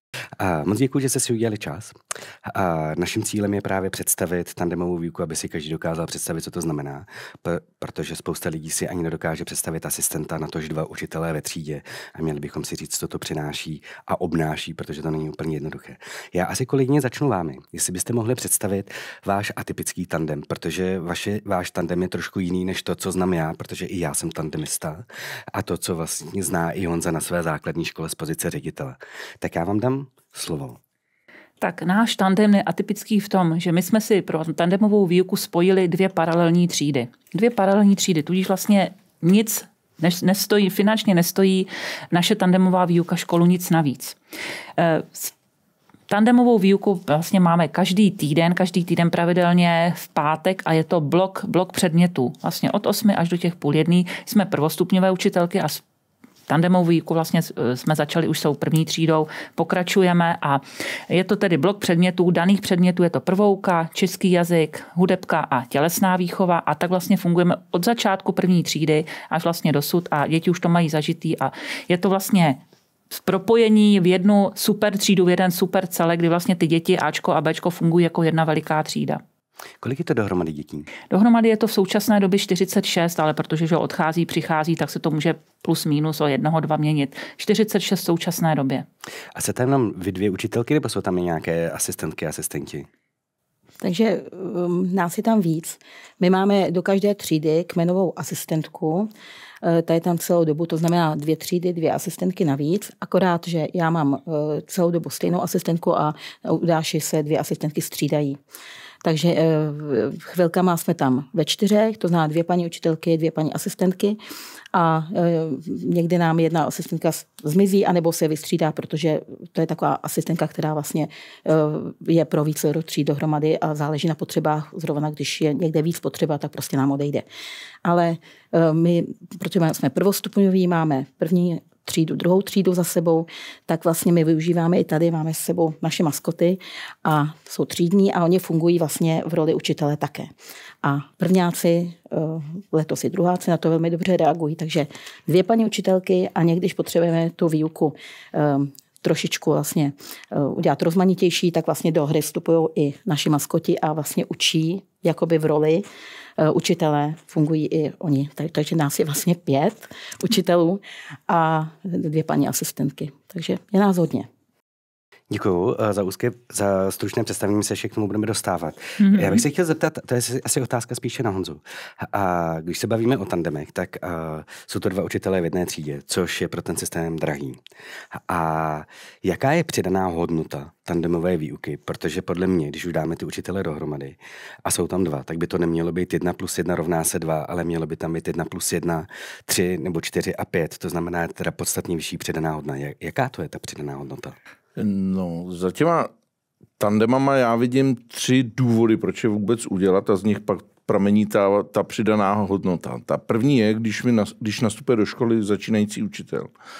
A moc děkuji, že jste si udělali čas. A naším cílem je právě představit tandemovou výuku, aby si každý dokázal představit, co to znamená, P- protože spousta lidí si ani nedokáže představit asistenta na tož dva učitelé ve třídě a měli bychom si říct, co to přináší a obnáší, protože to není úplně jednoduché. Já asi kolegyně začnu vámi. Jestli byste mohli představit váš atypický tandem, protože vaše, váš tandem je trošku jiný než to, co znám já, protože i já jsem tandemista a to, co vlastně zná i Honza na své základní škole z pozice ředitele. Tak já vám dám slovo. Tak náš tandem je atypický v tom, že my jsme si pro tandemovou výuku spojili dvě paralelní třídy. Dvě paralelní třídy, tudíž vlastně nic nestojí, finančně nestojí naše tandemová výuka školu nic navíc. Eh, tandemovou výuku vlastně máme každý týden, každý týden pravidelně v pátek a je to blok, blok předmětů. Vlastně od 8 až do těch půl jedný jsme prvostupňové učitelky a Tandemovou výuku vlastně jsme začali už s tou první třídou, pokračujeme a je to tedy blok předmětů, daných předmětů, je to prvouka, český jazyk, hudebka a tělesná výchova a tak vlastně fungujeme od začátku první třídy až vlastně dosud a děti už to mají zažitý a je to vlastně v propojení v jednu super třídu, v jeden super celek, kdy vlastně ty děti Ačko a Bčko fungují jako jedna veliká třída. Kolik je to dohromady dětí? Dohromady je to v současné době 46, ale protože že odchází, přichází, tak se to může plus minus o jednoho, dva měnit. 46 v současné době. A se tam jenom vy dvě učitelky, nebo jsou tam i nějaké asistentky, asistenti? Takže um, nás je tam víc. My máme do každé třídy kmenovou asistentku, eh, ta je tam celou dobu, to znamená dvě třídy, dvě asistentky navíc, akorát, že já mám eh, celou dobu stejnou asistentku a u Dáši se dvě asistentky střídají. Takže eh, chvilkama jsme tam ve čtyřech, to znamená dvě paní učitelky, dvě paní asistentky a eh, někdy nám jedna asistentka zmizí, anebo se vystřídá, protože to je taková asistentka, která vlastně eh, je pro více tříd dohromady a záleží na potřebách. Zrovna když je někde víc potřeba, tak prostě nám odejde. Ale my, protože jsme prvostupňoví, máme první třídu, druhou třídu za sebou, tak vlastně my využíváme i tady, máme s sebou naše maskoty a jsou třídní a oni fungují vlastně v roli učitele také. A prvňáci, eh, letos i druháci na to velmi dobře reagují, takže dvě paní učitelky a někdyž potřebujeme tu výuku eh, trošičku vlastně eh, udělat rozmanitější, tak vlastně do hry vstupují i naši maskoti a vlastně učí jakoby v roli učitelé, fungují i oni. Takže nás je vlastně pět učitelů a dvě paní asistentky. Takže je nás hodně. Děkuji eh, za úzké, za stručné představení, se ještě k tomu budeme dostávat. Mm-hmm. Já bych se chtěl zeptat, to je asi otázka spíše na Honzu. A když se bavíme o tandemech, tak uh, jsou to dva učitelé v jedné třídě, což je pro ten systém drahý. A jaká je přidaná hodnota tandemové výuky? Protože podle mě, když už dáme ty učitele dohromady a jsou tam dva, tak by to nemělo být jedna plus jedna rovná se dva, ale mělo by tam být jedna plus jedna, tři nebo čtyři a pět. To znamená teda podstatně vyšší přidaná hodnota. Jaká to je ta přidaná hodnota? No, za těma tandemama já vidím tři důvody, proč je vůbec udělat a z nich pak pramení ta, ta přidaná hodnota. Ta první je, když, mi, když nastupuje do školy začínající učitel.